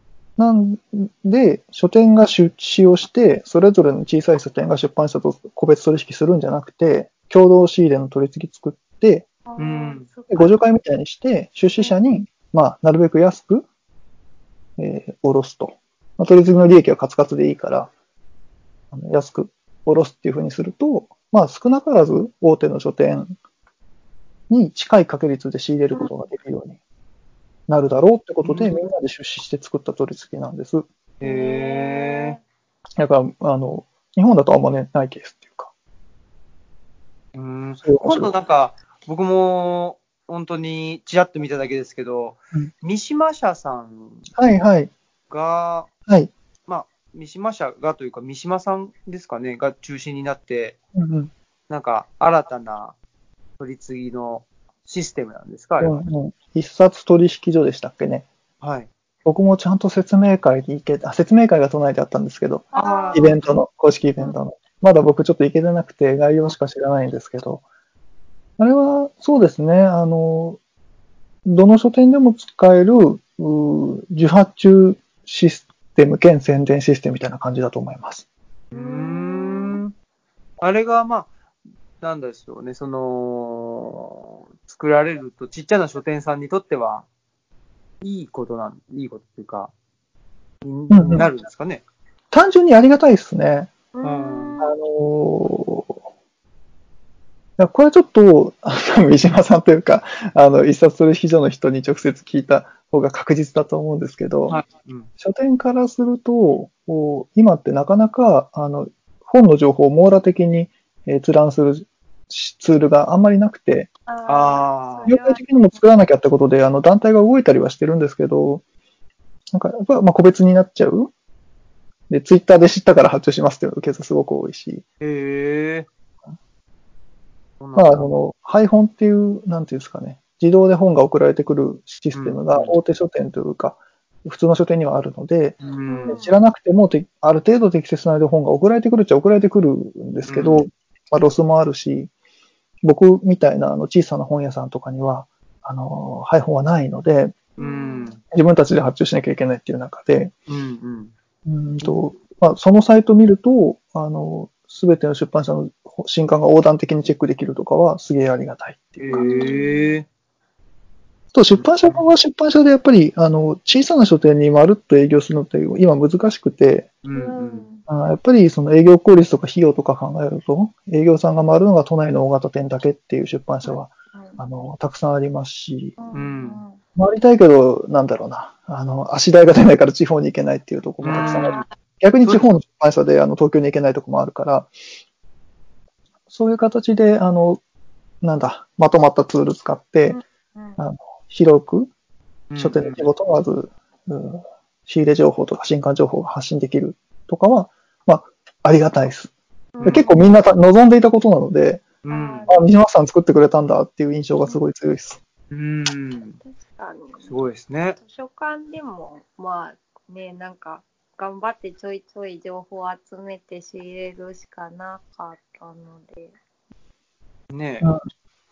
なんで、書店が出資をして、それぞれの小さい書店が出版社と個別取引するんじゃなくて、共同仕入れの取り次ぎ作って、あーうんそっでか互助会みたいにして、出資者に、まあ、なるべく安く、えー、おろすと。まあ、取り次ぎの利益はカツカツでいいから、あの安くおろすっていうふうにすると、まあ、少なからず大手の書店に近い確率で仕入れることができるようになるだろうってことで、うんみんなで出資して作った取り次ぎなんです。へだから、あの、日本だとあんまね、ないケースっていうか。え。うん。そういう面今白度いなんか、僕も、本当に、ちらっと見ただけですけど、うん三島社さんはいはい。が、はい。まあ、三島社がというか、三島さんですかね、が中心になって、うんうん。なんか、新たな取り次ぎのシステムなんですか、あうれは。んうん一冊取引所でしたっけね。はい。僕もちゃんと説明会に行けた、あ説明会が都内であったんですけど、あーイベントの、公式イベントの。まだ僕ちょっと行けてなくて、概要しか知らないんですけど、あれは、そうですね、あの、どの書店でも使える、うー受発注システム兼宣伝システムみたいな感じだと思います。うーん。あれが、まあ、なんでしょうね、その、作られると、ちっちゃな書店さんにとっては、いいことなん、いいことっていうか、にんうんなるんですかね。単純にありがたいですね。うんあのーいやこれちょっと、あの三島さんというか、あの、一冊取引所の人に直接聞いた方が確実だと思うんですけど、はい。うん。書店からすると、こう今ってなかなか、あの、本の情報を網羅的にえー閲覧するしツールがあんまりなくて、あそれ業は界的にも作らなきゃってことで、あの、団体が動いたりはしてるんですけど、なんか、やっぱ、まあ、個別になっちゃう。で、ツイッターで知ったから発注しますっていうケースがすごく多いし、あ。へえ。そうなんまあ、だその、配本っていう、なんていうんですかね、自動で本が送られてくるシステムがうん大手書店というか、普通の書店にはあるので、うん。知らなくてもて、ある程度適切な本が送られてくるっちゃ送られてくるんですけど、うんまあ、ロスもあるし、僕みたいなあの小さな本屋さんとかには、あの、配本はないので、うん。自分たちで発注しなきゃいけないっていう中で、うん。うーんと、まあ、そのサイト見ると、あの、すべての出版社の新刊が横断的にチェックできるとかはすげえありがたいっていうか。へえ。と出版社側は出版社でやっぱり、あの、小さな書店にまるっと営業するのって今難しくて、うんうん。あーやっぱりその営業効率とか費用とか考えると、営業さんが回るのが都内の大型店だけっていう出版社はあの、たくさんありますし、うんう回りたいけど、なんだろうな、あの、足代が出ないから地方に行けないっていうところもたくさんある。うん逆に地方の出版社で、あの、東京に行けないとこもあるから、そういう形で、あの、なんだ、まとまったツール使って、うん広くうん書店の規模問わず、うん仕入れ情報とか新刊情報が発信できるとかは、まあ、ありがたいでうす。んで結構みんなた望んでいたことなので、うん。あ、西松さん作ってくれたんだっていう印象がすごい強いです。うん。確かにすごいですね。図書館でもまあねなんか頑張ってちょいちょい情報を集めて仕入れるしかなかったので、ねうん